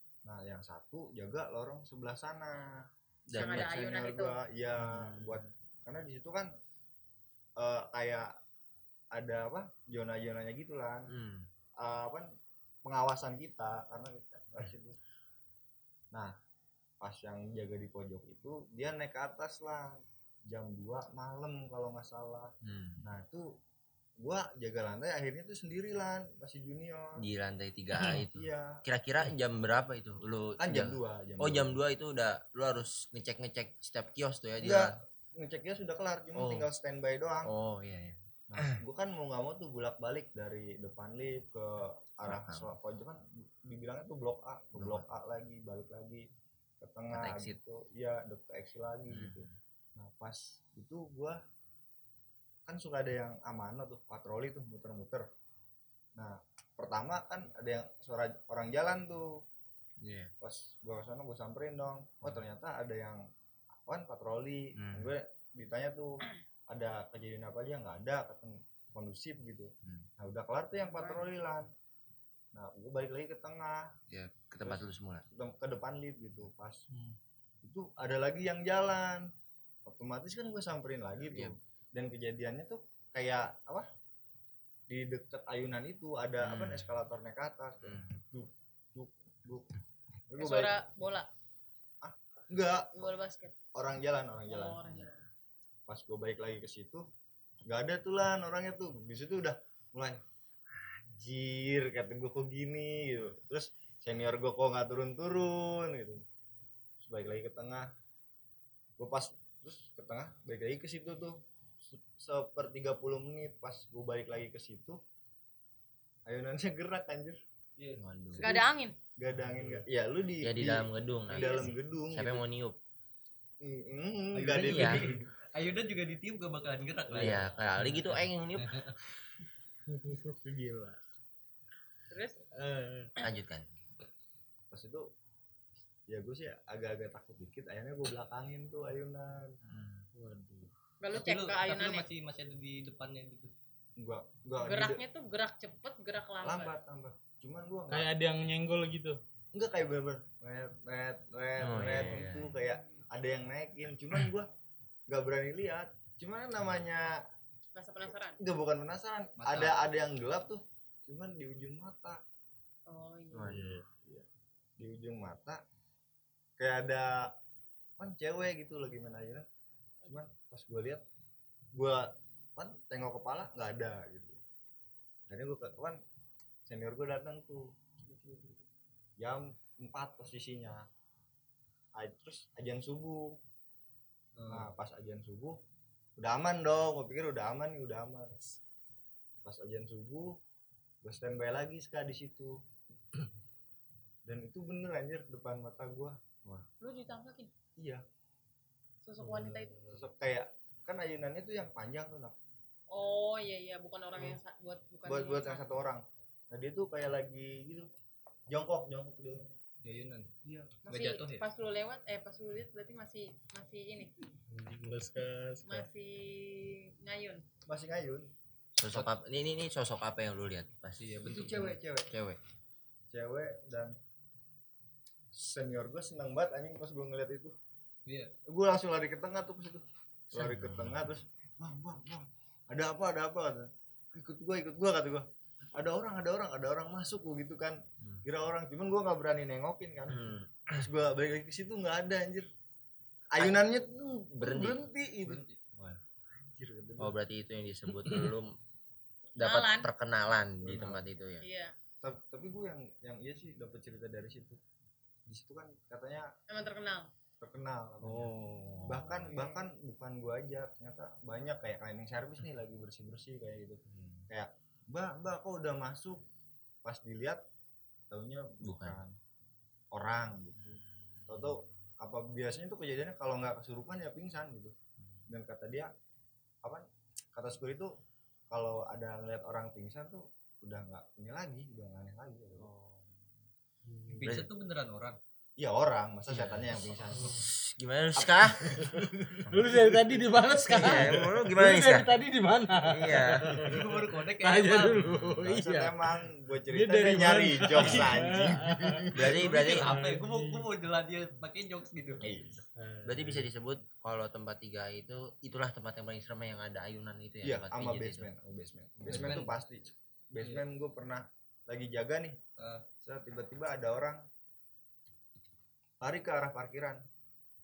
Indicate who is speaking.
Speaker 1: nah yang satu jaga lorong sebelah sana
Speaker 2: Yang
Speaker 3: Dan
Speaker 2: ada
Speaker 1: Buat
Speaker 2: ayunan
Speaker 1: senior
Speaker 2: itu.
Speaker 1: gua, iya
Speaker 3: Hmm.
Speaker 1: buat karena di situ kan eh, kayak ada apa zona zonanya gitu lah
Speaker 3: Hmm.
Speaker 1: eh, apa pengawasan kita karena kita di situ. nah pas yang jaga di pojok itu dia naik ke atas lah jam 2 malam kalau nggak salah
Speaker 3: hmm.
Speaker 1: Nah itu gua jaga lantai akhirnya tuh sendirian masih junior.
Speaker 3: Di lantai 3A itu.
Speaker 1: Iya.
Speaker 3: Kira-kira jam berapa itu? Lu
Speaker 1: Kan jam 2, jam
Speaker 3: Oh, jam 2
Speaker 1: 2.
Speaker 3: itu udah lu harus ngecek-ngecek setiap kios tuh ya di
Speaker 1: Enggak.
Speaker 3: lan-
Speaker 1: Ngeceknya sudah kelar, cuma
Speaker 3: Oh.
Speaker 1: tinggal standby doang.
Speaker 3: Oh, iya iya.
Speaker 1: Nah, gua kan mau nggak mau tuh bolak-balik dari depan lift ke arah
Speaker 3: Belakang.
Speaker 1: so- pojok kan dibilangnya tuh blok A, ke
Speaker 3: Nah. Blok
Speaker 1: blok A lagi, balik lagi ke tengah
Speaker 3: Ke exit.
Speaker 1: gitu. Iya, deket ke exit lagi
Speaker 3: Hmm.
Speaker 1: gitu. Nah, pas itu gua kan suka ada yang amanah tuh patroli tuh muter-muter. Nah, pertama kan ada yang suara orang jalan tuh.
Speaker 3: Iya.
Speaker 1: pas gua ke sana gua samperin dong oh ternyata ada yang wan patroli
Speaker 3: Hmm.
Speaker 1: gue ditanya tuh ada kejadian apa aja nggak ada katanya kondusif gitu
Speaker 3: Hmm.
Speaker 1: nah udah kelar tuh yang patroli lan nah gue balik lagi ke tengah
Speaker 3: Ya, ke tempat lu semula.
Speaker 1: ke tem- ke depan lift gitu pas
Speaker 4: Hmm.
Speaker 1: itu ada lagi yang jalan otomatis kan gue samperin lagi tuh
Speaker 3: Iya.
Speaker 1: dan kejadiannya tuh kayak apa di deket ayunan itu ada apa
Speaker 3: Hmm.
Speaker 1: eskalator naik ke atas
Speaker 3: Hmm. Eh,
Speaker 1: Gua-
Speaker 2: Kayak
Speaker 1: gua balik-
Speaker 2: suara bola
Speaker 1: enggak
Speaker 2: bola basket
Speaker 1: orang jalan orang jalan
Speaker 2: Oh, orang jalan
Speaker 1: pas gue balik lagi ke situ nggak ada tuh lan orangnya tuh di situ udah mulai anjir kata gue kok gini gitu terus senior gue kok nggak turun-turun gitu terus balik lagi ke tengah gue pas terus ke tengah balik lagi ke situ tuh Se- seper 30 menit pas gue balik lagi ke situ ayunannya gerak anjir
Speaker 3: Waduh.
Speaker 2: Gak ada angin.
Speaker 1: gak ada angin gak ya lu di
Speaker 3: Ya di dalam gedung. Nah.
Speaker 1: di dalam gedung
Speaker 3: Siapa yang mau niup?
Speaker 1: gak ada
Speaker 5: Ayunan
Speaker 3: iya.
Speaker 1: yang-
Speaker 5: Ayunan juga ditiup gak bakalan gerak lah. ya.
Speaker 3: Iya, kali gitu aing yang niup.
Speaker 1: gila
Speaker 2: Terus
Speaker 4: Eh,
Speaker 3: Lanjutkan.
Speaker 1: pas itu ya gue sih agak-agak takut dikit akhirnya gue belakangin tuh ayunan
Speaker 2: gak lu
Speaker 5: Tapi
Speaker 2: cek
Speaker 5: lu-
Speaker 2: ke ya?
Speaker 5: tapi lu
Speaker 2: ayunannya.
Speaker 5: masih masih ada di depannya gitu.
Speaker 1: enggak enggak di-
Speaker 2: Geraknya tuh gerak cepet, gerak lambat.
Speaker 1: lambat lambat cuman gue enggak
Speaker 4: Kayak ada yang nyenggol gitu.
Speaker 1: enggak kayak bener red red red
Speaker 3: Oh,
Speaker 1: red
Speaker 3: iya, iya.
Speaker 1: itu kayak ada yang naikin cuman gue nggak berani lihat cuman namanya
Speaker 2: Rasa penasaran.
Speaker 1: enggak bukan penasaran
Speaker 5: Mata.
Speaker 1: ada ada yang gelap tuh cuman di ujung mata
Speaker 2: Oh iya.
Speaker 3: Waduh.
Speaker 1: di ujung mata kayak ada kan cewek gitu lagi main ayunan cuman pas gue lihat gue kan tengok kepala nggak ada gitu akhirnya gue kan senior gue datang tuh jam 4 posisinya Ah, terus ajan subuh
Speaker 5: Hmm.
Speaker 1: nah pas ajan subuh udah aman dong gue pikir udah aman nih udah aman pas ajan subuh gue standby lagi ska di situ dan itu bener anjir depan mata gue
Speaker 2: Lu ditampakin
Speaker 1: iya
Speaker 2: sosok wanita itu.
Speaker 1: sosok kayak kan ayunannya tuh yang panjang tuh Nap.
Speaker 2: Oh iya iya, bukan orang yang sa- buat bukan
Speaker 1: buat buat yang satu orang nah dia tuh kayak lagi gitu jongkok jongkok dia
Speaker 5: Di ayunan.
Speaker 2: masih
Speaker 5: Nggak jatuh ya?
Speaker 2: pas lu lewat eh pas lu lihat berarti masih masih ini masih ngayun
Speaker 1: masih ngayun
Speaker 3: Sosok apa? Ini ini, ini sosok apa yang lu lihat? Pasti
Speaker 1: itu
Speaker 5: Iya, bentuk
Speaker 1: cewek cewek
Speaker 3: cewek.
Speaker 1: cewek dan senior gue seneng banget anjing pas gue ngeliat itu
Speaker 5: Iya.
Speaker 1: gue langsung lari ke tengah tuh pas itu lari ke tengah terus bang bang bang ada apa ada apa kata. ikut gua ikut gua kata gua ada orang ada orang ada orang masuk gua gitu kan
Speaker 3: Hmm.
Speaker 1: kira orang cuman gua nggak berani nengokin kan
Speaker 3: Hmm.
Speaker 1: terus gua balik lagi ke situ nggak ada anjir ayunannya tuh
Speaker 3: Berhenti.
Speaker 1: berhenti berhenti itu
Speaker 5: Berhenti.
Speaker 1: anjir kata gua.
Speaker 3: Oh berarti itu yang disebut belum dapat
Speaker 2: Kenalan.
Speaker 3: perkenalan di
Speaker 1: Perkenalan.
Speaker 3: tempat itu ya.
Speaker 2: iya
Speaker 1: Ta- tapi gua yang yang iya sih dapat cerita dari situ di situ kan katanya
Speaker 2: emang terkenal
Speaker 1: terkenal katanya.
Speaker 3: Oh.
Speaker 1: bahkan bahkan bukan gua aja ternyata banyak kayak cleaning service nih lagi bersih bersih kayak gitu kayak mbak mbak kok udah masuk pas dilihat taunya
Speaker 4: gitu
Speaker 1: bukan,
Speaker 3: Bukan.
Speaker 4: kan.
Speaker 1: Kan. orang gitu
Speaker 4: Hmm.
Speaker 1: tau tau apa biasanya tuh kejadiannya kalau nggak kesurupan ya pingsan gitu
Speaker 4: Hmm.
Speaker 1: dan kata dia apa kata sekur itu kalau ada ngeliat orang pingsan tuh udah nggak ini lagi udah nggak aneh lagi
Speaker 4: Oh.
Speaker 5: Pizza tuh beneran orang.
Speaker 1: iya orang masa setannya yang pingsan
Speaker 4: Oh,
Speaker 3: Gimana lu Ska?
Speaker 4: Lu dari tadi di mana sekarang?
Speaker 3: Iya, lu
Speaker 4: Lu
Speaker 3: gimana nih Ska?
Speaker 4: dari tadi di mana?
Speaker 3: Iya.
Speaker 5: Gue baru konek ya.
Speaker 4: Tanya
Speaker 5: Bang.
Speaker 4: dulu.
Speaker 1: Bangsat
Speaker 4: Iya.
Speaker 1: emang gue cerita
Speaker 4: dari
Speaker 1: dari nyari
Speaker 4: mana? Iya.
Speaker 1: jokes anjing
Speaker 3: Berarti
Speaker 5: Gua
Speaker 3: berarti Iya.
Speaker 5: mikir apa ya? Gue mau gue mau jelas dia pakai jokes gitu.
Speaker 1: Iya.
Speaker 3: berarti
Speaker 1: Hmm.
Speaker 3: bisa disebut kalau tempat tiga itu itulah tempat yang paling serem yang ada ayunan itu ya.
Speaker 1: Iya,
Speaker 3: tempat
Speaker 1: sama
Speaker 3: pijit itu.
Speaker 1: basement, oh, basement. Iya. Basement,
Speaker 5: Basement.
Speaker 1: tuh pasti. Basement gue pernah lagi jaga nih.
Speaker 5: Ah.
Speaker 1: Saya tiba-tiba ada orang lari ke arah parkiran.